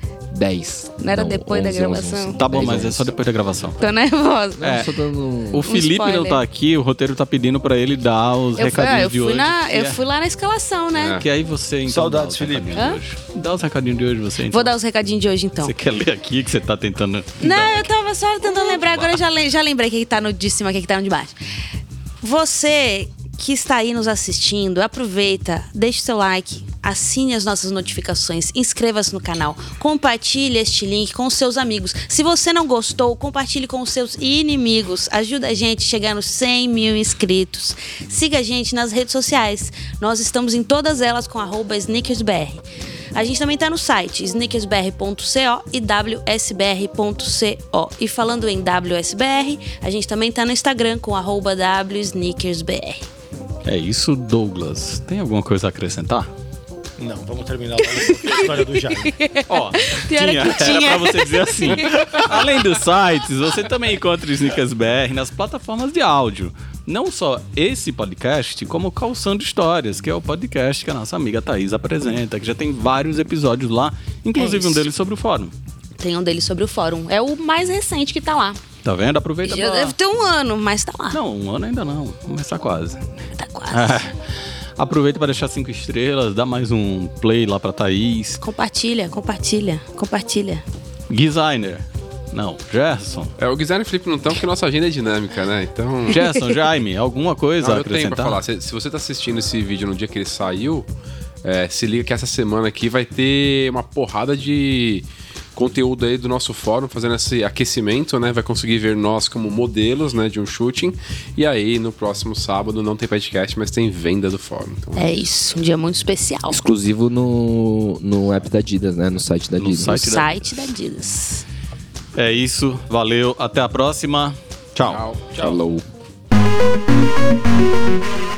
10. Não era depois da gravação? Tá bom, 10, mas é 11. só depois da gravação. Tô nervosa. É. Só dando um- O Felipe não spoiler. tá aqui, o roteiro tá pedindo pra ele dar É, os Eu, fui, recadinhos ah, eu, de fui hoje. na, eu que é- fui lá na escalação, né? Que aí você então, Saudades, dá os Felipe. recadinhos de hoje. Dá os recadinhos de hoje, você então. Vou dar os recadinhos de hoje, então. Você quer ler aqui que você tá tentando. Não, eu tava só tentando lembrar, agora eu já, lem- já lembrei o que, que tá no de cima, o que, que tá no de baixo. Você que está aí nos assistindo, aproveita, deixe seu like, assine as nossas notificações, inscreva-se no canal, compartilhe este link com seus amigos. Se você não gostou, compartilhe com os seus inimigos. Ajuda a gente a chegar nos 100 mil inscritos. Siga a gente nas redes sociais. Nós estamos em todas elas com arroba sneakersbr. A gente também tá no site sneakersbr.co e wsbr.co. E falando em WSBR, a gente também tá no Instagram com arroba wsneakersbr. É isso, Douglas. Tem alguma coisa a acrescentar? Não, vamos terminar logo a história do Jaime. Ó, Tem hora é que tinha. Era pra você dizer assim. Além dos sites, você também encontra o Sneakers BR nas plataformas de áudio. Não só esse podcast, como o Calçando Histórias, que é o podcast que a nossa amiga Thaís apresenta, que já tem vários episódios lá, inclusive É um isso. deles sobre o fórum. Tem um dele sobre o fórum. É o mais recente que tá lá. Tá vendo? Aproveita Já pra... deve ter um ano, mas tá lá. Não, um ano ainda não. Começar quase. É. Tá quase. Aproveita pra deixar cinco estrelas, dá mais um play lá pra Thaís. Compartilha, compartilha, compartilha. Designer. Não, Gerson. É, o Guilherme e o Felipe não estão, porque nossa agenda é dinâmica, né? Então. Gerson, Jaime, alguma coisa Não, a eu tenho pra acrescentar? falar. Se, se você tá assistindo esse vídeo no dia que ele saiu, é, se liga que essa semana aqui vai ter uma porrada de conteúdo aí do nosso fórum, fazendo esse aquecimento, né? Vai conseguir ver nós como modelos, né? De um shooting. E aí, no próximo sábado, não tem podcast, mas tem venda do fórum. Então, É isso, um dia muito especial. Exclusivo no, no app da Adidas, né? No site da No Adidas. O site. site da Adidas. É isso, valeu, até a próxima. Tchau. tchau. Falou.